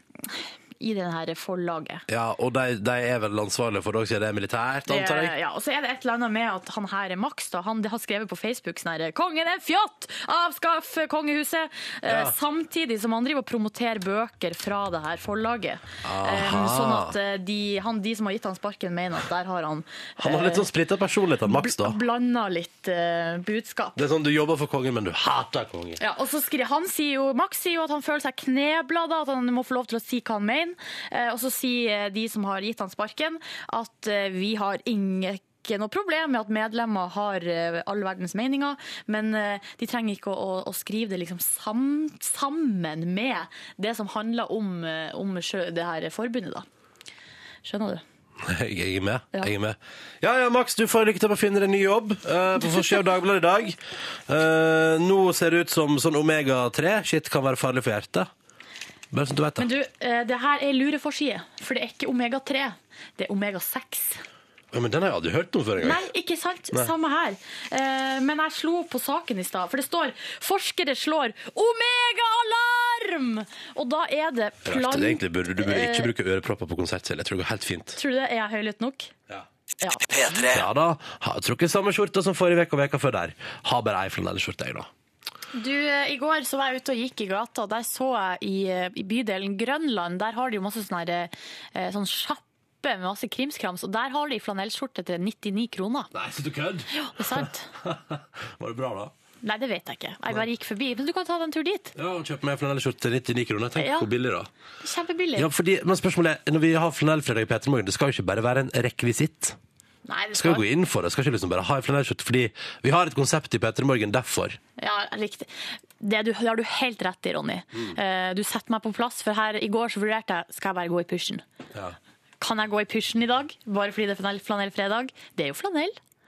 i det her forlaget. Ja, og de, de er vel ansvarlige for det også, siden det er militært, Det, antar jeg? ja, og så er det et eller annet med at han her er Max. Da, han har skrevet på Facebook sånn her 'Kongen er fjott! Avskaff kongehuset!' Ja. Eh, samtidig som han driver og promoterer bøker fra det her forlaget. Eh, Aha. sånn at eh, de, han, de som har gitt han sparken, mener at der har han, Han har litt sånn spritta personlighet, han Max, da. blanda litt eh, budskap. Det er sånn, Du jobber for kongen, men du hater kongen. Ja, og så skri, han sier jo, Max sier jo at han føler seg knebla, da, at han må få lov til å si hva han mener. Eh, og så sier eh, de som har gitt han sparken, at eh, vi har ingen ikke noe problem med at medlemmer har eh, all verdens meninger, men eh, de trenger ikke å, å, å skrive det liksom sam, sammen med det som handler om, eh, om sjø, det her forbundet. Da. Skjønner du? Jeg, jeg er med. Ja. jeg er med. Ja ja, Max, du får lykke til med å finne deg en ny jobb eh, på forsida av Dagbladet i dag. Eh, nå ser det ut som sånn omega-3. Shit kan være farlig for hjertet. Bare sånn du vet det. Men du, eh, det her er lureforside, for det er ikke omega-3, det er omega-6. Ja, men den har jeg aldri hørt om før engang. Nei, ikke sant? Samme her. Eh, men jeg slo på saken i stad, for det står 'forskere slår omega-alarm'! Og da er det Rart, plan... det er egentlig burde, du burde ikke Eh, bruke ørepropper på konsert selv. Jeg tror det går helt fint. Tror du det? Er jeg høylytt nok? Ja. Ja. Ja da. Har trukket samme skjorte som forrige uke og veka før der. Har bare ei flanellskjorte, jeg, da. Du, eh, I går så var jeg ute og gikk i gata, og der så jeg i, eh, i bydelen Grønland Der har de jo masse sånne, her, eh, sånn sjappe med masse krimskrams, og der har de flanellskjorte til 99 kroner. Nei, så du kødd? Det er sant? Var det bra, da? Nei, det vet jeg ikke. Jeg bare gikk forbi. Men du kan ta deg en tur dit. Ja, og kjøp meg flanellskjorte til 99 kroner. Tenk Ja. hvor billig, da. Kjempebillig. Ja, fordi, men spørsmålet er, når vi har flanellfredag i P3 Morgen, det skal jo ikke bare være en rekvisitt. Nei, det Skal vi gå inn for det? Skal ikke liksom bare ha en flanellskjorte fordi vi har et konsept i P3 Morgen derfor? Ja, riktig. Det, du, det har du helt rett i, Ronny. Eh, du setter meg på plass, for her i går så vurderte jeg skal jeg bare gå i pysjen. Ja. Kan jeg gå i pysjen i dag, bare fordi det er flanell, flanellfredag? Det er jo flanell.